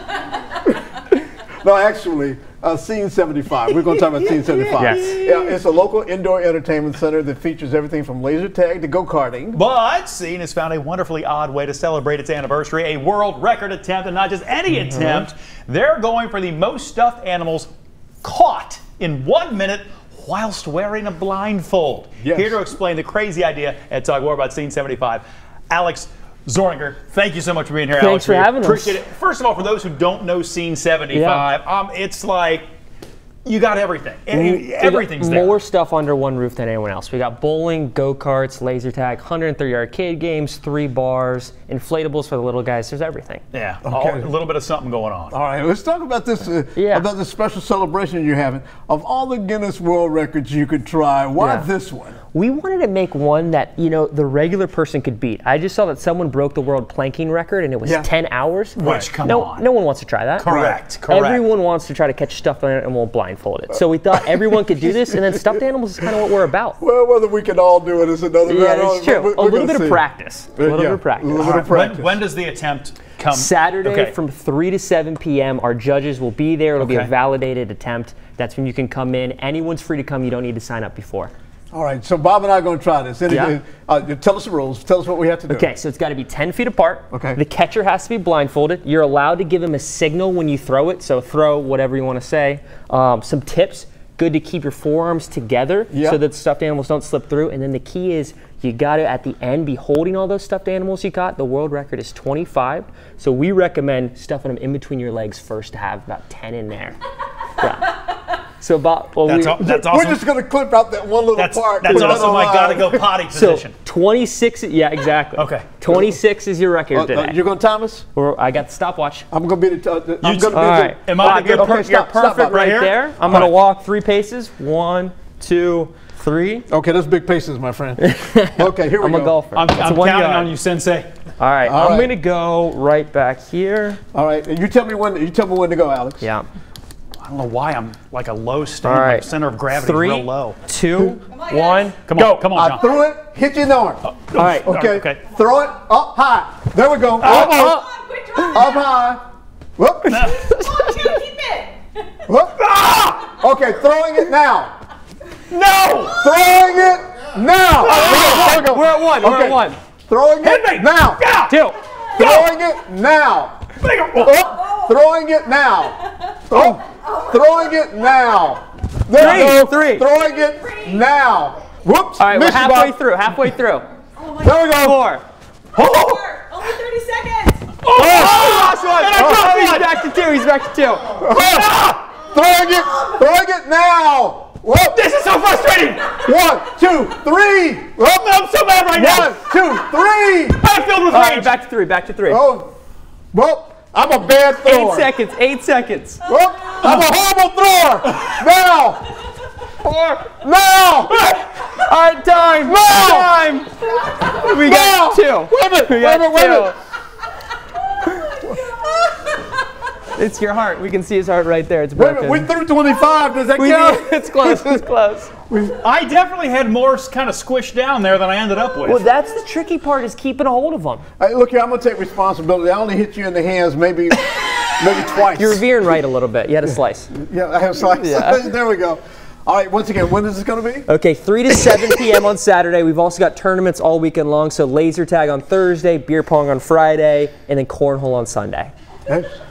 no, actually, uh, Scene 75. We're going to talk about Scene 75. Yes. Yeah, it's a local indoor entertainment center that features everything from laser tag to go karting. But Scene has found a wonderfully odd way to celebrate its anniversary, a world record attempt, and not just any Mm-hmm. attempt. They're going for the most stuffed animals caught in one minute whilst wearing a blindfold. Yes. Here to explain the crazy idea and talk more about Scene 75, Alex Zoringer, thank you so much for being here, Thanks Alex. for We having us. Appreciate it. First of all, for those who don't know Scene 75, um, it's like you got everything. We got there. More stuff under one roof than anyone else. We got bowling, go karts, laser tag, 103 arcade games, three bars, inflatables for the little guys. There's everything. Yeah, all- a little bit of something going on. All right, let's talk about this. Uh, Yeah. About this special celebration you're having. Of all the Guinness World Records you could try, why Yeah. this one? We wanted to make one that you know the regular person could beat. I just saw that someone broke the world planking record and it was Yeah. 10 hours. Which, come no, on. no one wants to try that. Correct, correct. Everyone wants to try to catch stuffed animal blindfolded. So we thought everyone could do this, and then stuffed animals is kind of what we're about. Well, whether we can all do it is another Yeah, matter. it's true. We're- A we're little gonna bit of practice. A little Yeah, bit of practice. A little bit of when, practice. when does the attempt come? Saturday Okay. from 3 to 7 p.m. Our judges will be there. It'll be a validated attempt. That's when you can come in. Anyone's free to come. You don't need to sign up before. All right, so Bob and I are going to try this. Any- Yeah. uh, tell us the rules. Tell us what we have to do. Okay, so it's got to be 10 feet apart. Okay. The catcher has to be blindfolded. You're allowed to give him a signal when you throw it, so throw whatever you want to say. Um, some tips good to keep your forearms together Yeah. so that stuffed animals don't slip through. And then the key is you got to, at the end, be holding all those stuffed animals you got. The world record is 25. So we recommend stuffing them in between your legs first to have about 10 in there. Yeah. So, Bob, well, That's, we, all, that's We're awesome. just going to clip out that one little That's, part. that's put it awesome. on I gotta go potty position. so 26, yeah, exactly. Okay. 26 is your record Uh, uh, today. you're going to time? Or I got the stopwatch. I'm going to be the. Uh, the- I'm going to be All the. Am I Bob, the good you're, per- per- stop, you're stop, perfect right, Right here? there. I'm going right. to walk three paces. One, two, three. Okay, that's big paces, my friend. Okay, here we go. I'm a golfer. I'm, It's I'm counting yard. on you, Sensei. All right. All I'm right. going to go right back here. All right, and you tell me when. You tell me when to go, Alex. Yeah. I don't know why I'm like a low stand. All My center of gravity Three, is real low. two, one. Come go. on, come on, I threw it, hit you in the arm. Oh, All right. Okay. Okay. Throw it up high. There we go. Uh, up, uh, Up, up, up. Up high. Whoop. Come on, Joe, keep it. Whoop. Ah! Okay, throwing it now. No! Throwing it now. Ah! There we go, there we go. We're at one. We're Okay. at one. Throwing Hit me! it now. Yeah! Two. Throwing it now. Big ol- Up. Throwing it now. Up. Oh. Throwing it now. There Three, go. three. Throwing it now. Whoops. All right. We're halfway Bob. through. Halfway through. Oh my There we go. Four. Oh. Four. Only 30 seconds. Oh, last one. And I dropped Oh, he's back to two. He's back to two. Oh. Throwing it. Throwing it now. Whoop. This is so frustrating! One, two, three. Whoop. I'm so mad right One, now! two, three. I'm filled with All right. rage! Back to three. Back to three. Oh, well, I'm a bad thrower. Eight seconds. Eight seconds. I'm a horrible thrower. Now, Four. now, All right. Time. No! Time. We now. got two. Wait a minute, We wait a minute, wait a minute. It's your heart. We can see his heart right there. It's Wait a broken. minute, we threw 25. Does that We count? need- it's close. It's close. I definitely had more kind of squished down there than I ended up with. Well, that's the tricky part is keeping a hold of them. Hey, look here, I'm gonna take responsibility. I only hit you in the hands maybe, maybe twice. You're veering right a little bit. You had a slice. yeah, I have a slice. Yeah. there we go. All right, once again, when is this gonna be? Okay, 3 to 7 p.m. on Saturday. We've also got tournaments all weekend long. So laser tag on Thursday, beer pong on Friday, and then cornhole on Sunday. Hey,